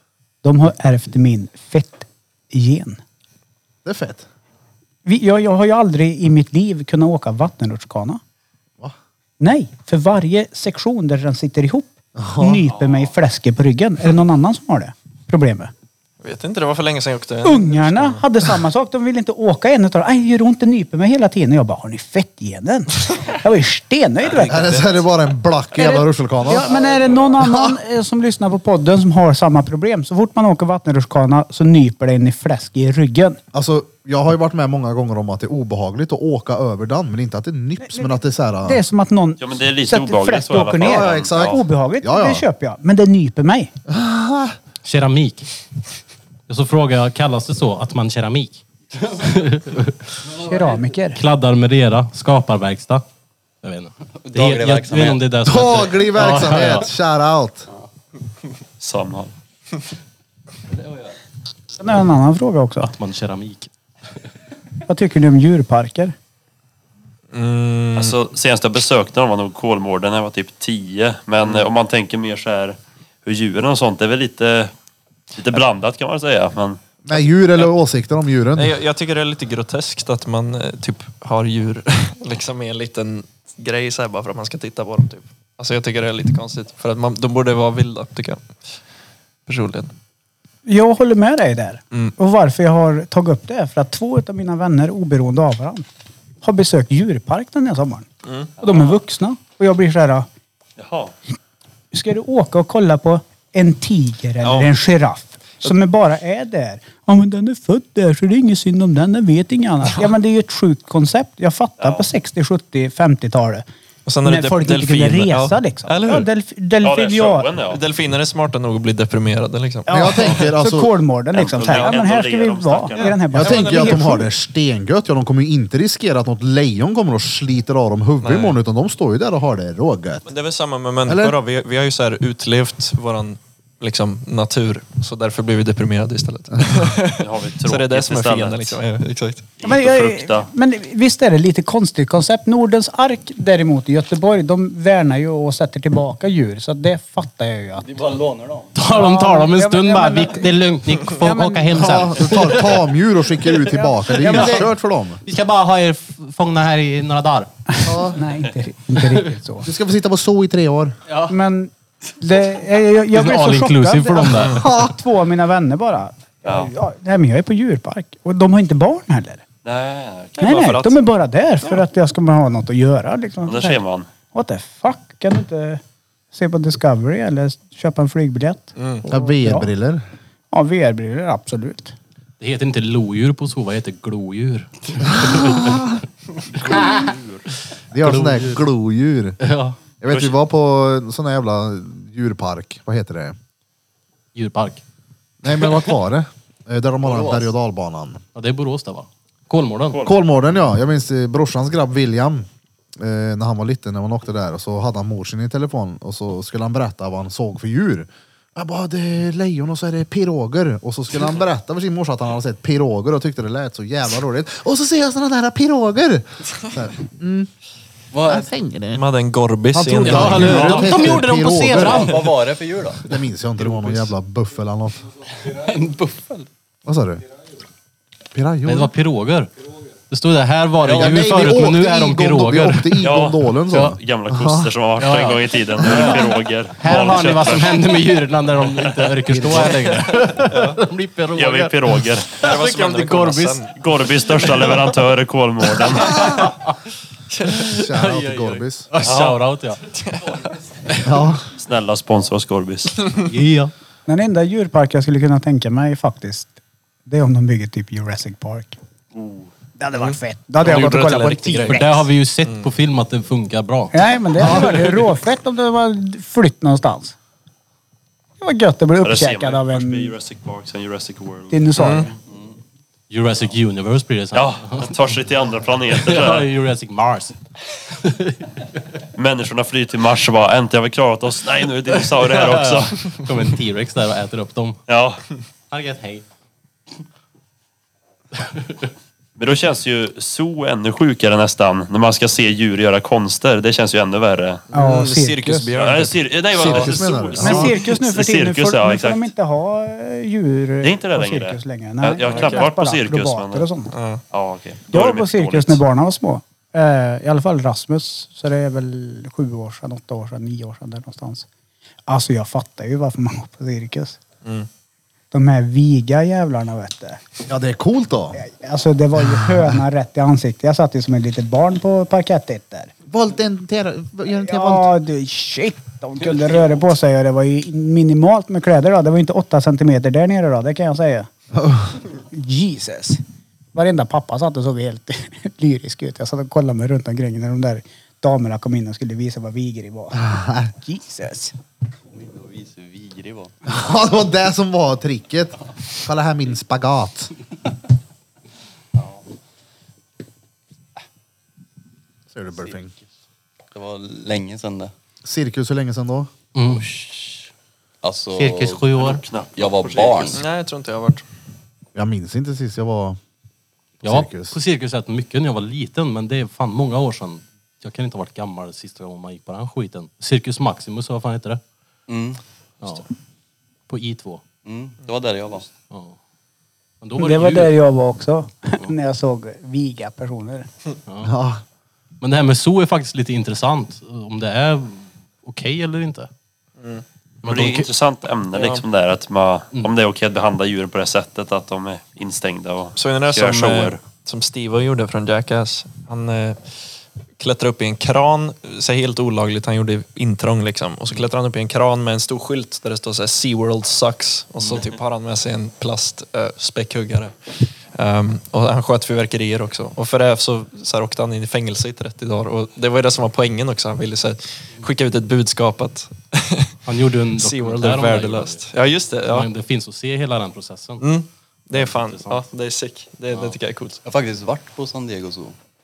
De har ärvt min fettgen. det är fett. Vi- Jag, jag har ju aldrig i mitt liv kunnat åka vattenrutschkana. Va? Nej, för varje sektion där den sitter ihop nyper mig i fläsket på ryggen. Är det någon annan som har det problemet? Vet inte, det var för länge sedan jag Oh, åkte. Ungarna hade samma sak. De ville inte åka en utav dem. Aj, det gör ont, det nyper mig hela tiden. Och jag bara, har ni fettgenen? Jag var ju stennöjd. vet du. Eller så är det bara en black Är jävla det- rutschkana. Ja, men är det någon annan eh, som lyssnar på podden som har samma problem? Så fort man åker vattenrutschkana så nyper det en i fläsk i ryggen. Alltså, jag har ju varit med många gånger om att det är obehagligt att åka över den, men inte att det nyps, men att det är så här... Det är som att någon Ja, men det är lite sätter obehagligt fläsk så i alla åker fall. ner. Ja, ja, exakt. Obehagligt, Ja, ja. det köper jag. Men det nyper mig. Keramik. Och så frågar jag, kallas det så att man keramik? Keramiker. Kladdar med rera, skapar verkstad. Jag vet inte. Det Daglig är, jag, jag vet inte om verksamhet. det är det som heter det. äh, Daglig verksamhet, shout out. Samhall. Sen är det en annan fråga också. Atman keramik. Vad tycker ni om djurparker? Alltså, senast jag besökte dem var nog Kolmården när jag var typ 10. Men eh, om man tänker mer så här hur djuren och sånt, det är väl lite, lite blandat kan man säga. Men Med djur eller åsikter om djuren? Nej, jag, jag tycker det är lite groteskt att man eh, typ har djur liksom i en liten grej så här bara för att man ska titta på dem. Typ. Alltså jag tycker det är lite konstigt. För att man, de borde vara vilda, tycker jag. Personligen. Jag håller med dig där. Mm. Och varför jag har tagit upp det är för att två av mina vänner, oberoende av varandra, har besökt djurpark den här sommaren. Mm. Och de är vuxna. Och jag blir så här, jaha. ska du åka och kolla på en tiger eller Ja. en giraff? Som är bara är där. Ja men den är född där så det är inget synd om den, den vet inget annat. Ja men det är ju ett sjukt koncept. Jag fattar på 60, 70, 50-talet. Och sen är det När de- folk inte kunde delfiner, ja. resa liksom. Eller hur? Ja, delf- Ja, det är showen delfiniar. ja. Delfiner är smarta nog att bli deprimerade liksom. Men jag tänker så alltså... Kolmården liksom. Så här, ja, men här ska vi vara i den här Jag tänker ju att de har det. det stengött. Ja, de kommer ju inte riskera att något lejon kommer och sliter av dem huvudet Nej. imorgon, utan de står ju där och har det rågött. Men det är väl samma med människor Eller? då. Vi, vi har ju så här utlevt våran liksom, natur. Så därför blir vi deprimerade istället. Nu har vi tråkigt så det är det som är istället. fienden liksom. Ja, exakt. Inte Men, jag, frukta. men visst är det lite konstigt koncept. Nordens ark däremot i Göteborg, de värnar ju och sätter tillbaka djur. Så det fattar jag ju. Att. Vi bara lånar dem. Tar de tar dem en Ja, men- stund ja, bara. men- Vic, det är lugnt, ni får Ja, men- åka hem sen. Ja, du tar tamdjur och skickar ut tillbaka. Det är ju kört för dem. Vi ska bara ha er f- fångna här i några dagar. Nej, inte, inte riktigt så. Du ska få sitta på zoo i tre år. Men det, jag, jag, jag Det blev är så all inclusive chockad. för dem där. Ja, Två av mina vänner bara. Ja. Ja. nej, men jag är på djurpark. Och de har inte barn heller. Nej, nej, Nej, bara nej, för att- de är bara där för att jag ska bara ha något att göra. Liksom. Och Där ser man. What the fuck? Kan du inte se på Discovery eller köpa en flygbiljett? Mm. Ja, VR-briller. Ja, VR-brillor, absolut. Det heter inte lodjur på zoo, det heter glodjur. Det gör sådana där glodjur. Ja. Jag vet, vi var på en sån här jävla djurpark. Vad heter det? Djurpark. Nej, men vad var det? Eh, Där de har den berg och dalbanan. Ja, det är Borås det va? Kolmården. Kolmården ja. Jag minns eh, brorsans grabb William. Eh, när han var liten, när man åkte där, och så hade han mor sin i telefon och så skulle han berätta vad han såg för djur. Jag bara, det är lejon och så är det piroger. Och så skulle han berätta för sin morsa att han hade sett piroger och tyckte det lät så jävla roligt. Och så ser jag sådana där piroger! Så här, Vad, De hade en Han gorbis i en trodde dag. att djuret De hette gjorde dem på piroger. zebran. Vad var det för djur då? Det minns jag inte, det var någon jävla buffel eller något. En buffel. Vad sa du? Nej, det var Pirajor? piroger. Det stod där, här var det Ja, djur nej, vi förut men åkte nu är i de gondo- Vi piroger. åkte i Ja. gondolen så. Gamla koster som har varit Ja, ja. en gång i tiden. Nu är det Piroger. Här har ni Valkött. vad som händer med djuren när de inte orkar stå här längre. De blir Gör vi piroger. piroger. Det var som hände med Gorbis. Kolmården. Gorbys största leverantör i Kolmården. Shoutout till Gorbis. Shoutout ja. Ja. Snälla sponsra oss Gorbis. ja. Den enda djurpark jag skulle kunna tänka mig faktiskt, det är om de bygger typ Jurassic Park. Oh. Det hade varit Mm. fett. Då hade De jag gått gjorde och det kollat på en till en riktig grej. För T-rex. det har vi ju sett på film att det funkar bra. Nej, men det hade varit råfett om det var flytt någonstans. Det var gött att bli Ja, det ser man ju. uppkäkad av Först Mm. blir en Jurassic Park, sen Jurassic World. dinosaurie. Jurassic Universe blir det sen. Ja, det tar sig till andra planeter. så Ja, här. Jurassic Mars. Människorna flyr till Mars och bara äntligen har vi klarat oss. Nej, nu är det dinosaurier här också. Kommer en T-Rex där och äter upp dem. Ja, Harriet, hej. men då känns ju zoo ännu sjukare nästan. När man ska se djur göra konster. Det känns ju ännu värre. Ja, och cirkus. Cirkusbjörn. Ja, cir- nej, vad Cirkus menar du? zoo- Men Ja. cirkus nu för tiden, nu Cirkus, får, ja, nu får exakt. de inte ha eh, djur Det är inte det på längre. cirkus längre. Jag- jag har knappt det är varit på bara cirkus, akrobater men- och sånt. Ja, okej. Då Jag är var det på mycket cirkus dåligt. när barnen var små. Eh, I alla fall Rasmus. Så det är väl sju år sedan, åtta år sedan, nio år sedan där någonstans. Alltså jag fattar ju varför man går på cirkus. Mm. De här viga jävlarna vet du. ja, det är coolt då. Alltså det var ju hönan rätt i ansiktet. Jag satt ju som ett litet barn på parkettet där. Volt en till, gör en till volt. Ja du shit, de kunde röra på sig och det var ju minimalt med kläder då. Det var ju inte åtta centimeter där nere då, det kan jag säga. Jesus. Varenda pappa satt och såg helt lyrisk ut. Jag satt och kollade mig runt omkring när de där damerna kom in och skulle visa vad vigri var. Jesus. Ja, det var det som var tricket. Kolla här min spagat. Ser du Burfing? Det var länge sedan det. Cirkus, hur länge sedan då? Mm. Alltså, Cirkus sju år. Knappt. jag var På barn. cirkus. Nej, jag tror inte jag har varit. Jag minns inte sist jag var Jag var cirkus. på cirkus rätt mycket när jag var liten, men det är fan många år sedan. Jag kan inte ha varit gammal sista gången man gick på den skiten. Cirkus Maximus, vad fan heter det? Mm. Ja. På I2. Mm. Det var där jag var. Ja. Men då var det, Det var djur. där jag var också. När jag såg viga personer. Ja. Men det här med zoo är faktiskt lite intressant. Om det är okej eller inte. Men det är ett intressant ämne liksom där, att man, Mm. om det är okej att behandla djuren på det sättet, att de är instängda och Såg ni det ska som, göra eh, shower. som Steve gjorde från Jackass? Han eh, klättrade upp i en kran, så här helt olagligt, han gjorde intrång liksom. Och så klättrade han upp i en kran med en stor skylt där det står så här SeaWorld sucks. Och så typ har han med sig en plast eh, späckhuggare. Ehm, och han sköt fyrverkerier också. Och för det så, så här, åkte han in i fängelse i 30 dagar. Och det var ju det som var poängen också. Han ville så här, skicka ut ett budskap att Han gjorde en SeaWorld dokumentär är om det här värdelöst. Ja just det. Ja. Ja. Men det finns att se hela den processen. Mm. Det är fan, ja, Intressant. det är sick. Det, det tycker jag är coolt. Jag har faktiskt varit på San Diego Zoo.